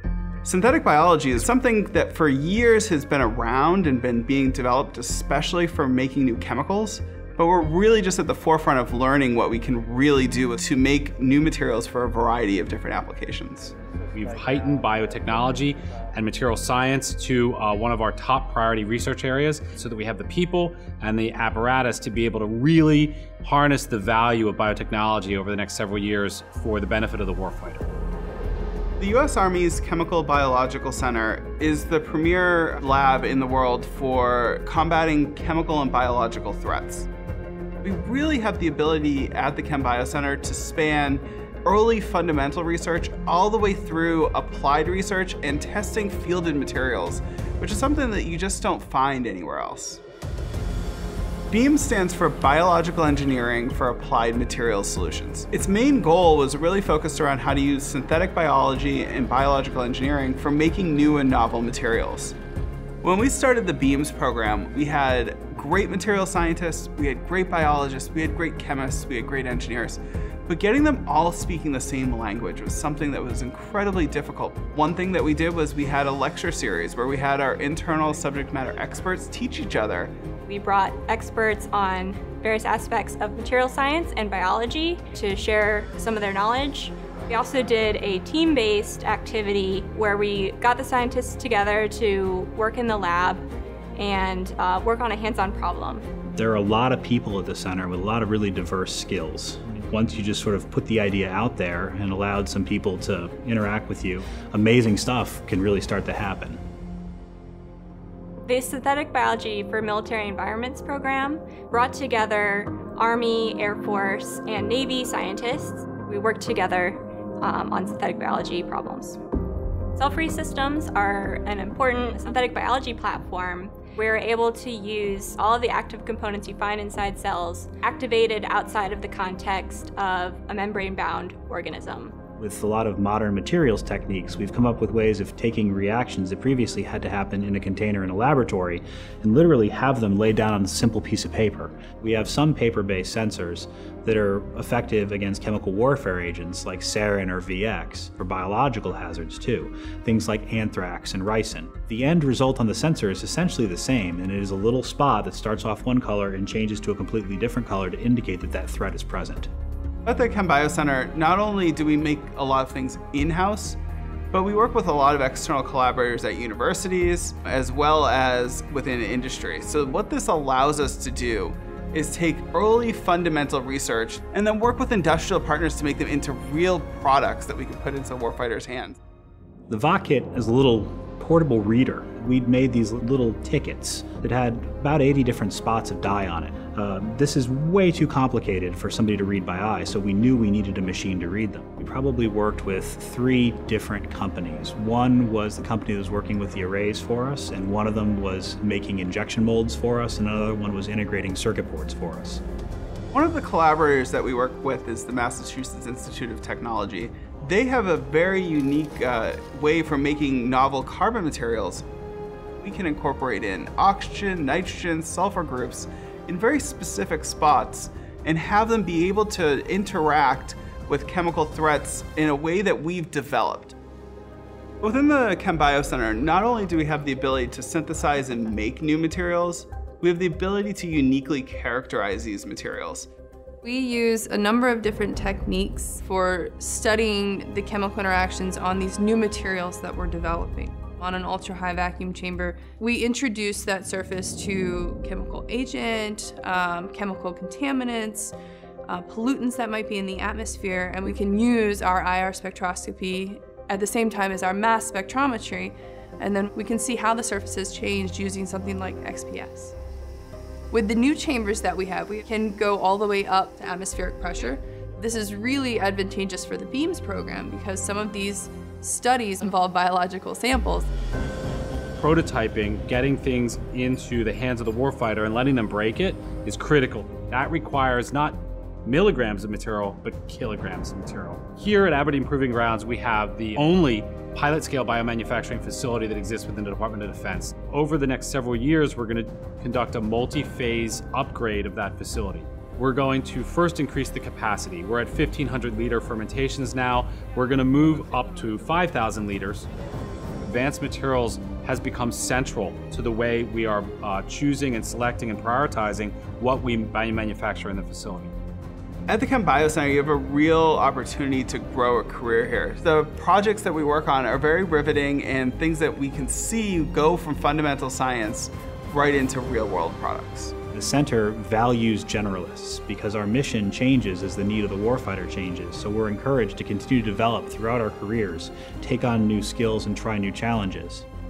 Synthetic biology is something that for years has been around and been being developed, especially for making new chemicals. But we're really just at the forefront of learning what we can really do to make new materials for a variety of different applications. We've heightened biotechnology and material science to uh, one of our top priority research areas so that we have the people and the apparatus to be able to really harness the value of biotechnology over the next several years for the benefit of the warfighter. The U.S. Army's Chemical Biological Center is the premier lab in the world for combating chemical and biological threats. We really have the ability at the Chem Bio Center to span early fundamental research all the way through applied research and testing fielded materials, which is something that you just don't find anywhere else. BEAM stands for Biological Engineering for Applied Materials Solutions. Its main goal was really focused around how to use synthetic biology and biological engineering for making new and novel materials. When we started the BEAMS program, we had great material scientists, we had great biologists, we had great chemists, we had great engineers. But getting them all speaking the same language was something that was incredibly difficult. One thing that we did was we had a lecture series where we had our internal subject matter experts teach each other. We brought experts on various aspects of material science and biology to share some of their knowledge. We also did a team-based activity where we got the scientists together to work in the lab and uh, work on a hands-on problem. There are a lot of people at the center with a lot of really diverse skills once you just sort of put the idea out there and allowed some people to interact with you, amazing stuff can really start to happen. The Synthetic Biology for Military Environments program brought together Army, Air Force, and Navy scientists. We worked together um, on synthetic biology problems. Cell-free systems are an important synthetic biology platform we're able to use all of the active components you find inside cells activated outside of the context of a membrane-bound organism. With a lot of modern materials techniques, we've come up with ways of taking reactions that previously had to happen in a container in a laboratory and literally have them laid down on a simple piece of paper. We have some paper-based sensors that are effective against chemical warfare agents like sarin or VX, for biological hazards too, things like anthrax and ricin. The end result on the sensor is essentially the same, and it is a little spot that starts off one color and changes to a completely different color to indicate that that threat is present. At the Chem Center, not only do we make a lot of things in-house, but we work with a lot of external collaborators at universities as well as within industry. So what this allows us to do is take early fundamental research and then work with industrial partners to make them into real products that we can put into warfighters' hands. The VOC is a little portable reader. We'd made these little tickets that had about 80 different spots of dye on it. Uh, this is way too complicated for somebody to read by eye, so we knew we needed a machine to read them. We probably worked with three different companies. One was the company that was working with the arrays for us, and one of them was making injection molds for us, and another one was integrating circuit boards for us. One of the collaborators that we work with is the Massachusetts Institute of Technology. They have a very unique uh, way for making novel carbon materials. We can incorporate in oxygen, nitrogen, sulfur groups in very specific spots and have them be able to interact with chemical threats in a way that we've developed. Within the ChemBio Center, not only do we have the ability to synthesize and make new materials, we have the ability to uniquely characterize these materials. We use a number of different techniques for studying the chemical interactions on these new materials that we're developing. On an ultra high vacuum chamber, we introduce that surface to chemical agent, um, chemical contaminants, uh, pollutants that might be in the atmosphere, and we can use our IR spectroscopy at the same time as our mass spectrometry, and then we can see how the surface has changed using something like XPS. With the new chambers that we have, we can go all the way up to atmospheric pressure. This is really advantageous for the BEAMS program because some of these studies involve biological samples. Prototyping, getting things into the hands of the warfighter and letting them break it is critical. That requires not milligrams of material, but kilograms of material. Here at Aberdeen Proving Grounds, we have the only pilot scale biomanufacturing facility that exists within the Department of Defense. Over the next several years, we're going to conduct a multi phase upgrade of that facility. We're going to first increase the capacity. We're at 1,500 liter fermentations now. We're going to move up to 5,000 liters. Advanced materials has become central to the way we are uh, choosing and selecting and prioritizing what we manufacture in the facility. At the Chem Center, you have a real opportunity to grow a career here. The projects that we work on are very riveting and things that we can see go from fundamental science right into real world products. The center values generalists because our mission changes as the need of the warfighter changes. So we're encouraged to continue to develop throughout our careers, take on new skills, and try new challenges.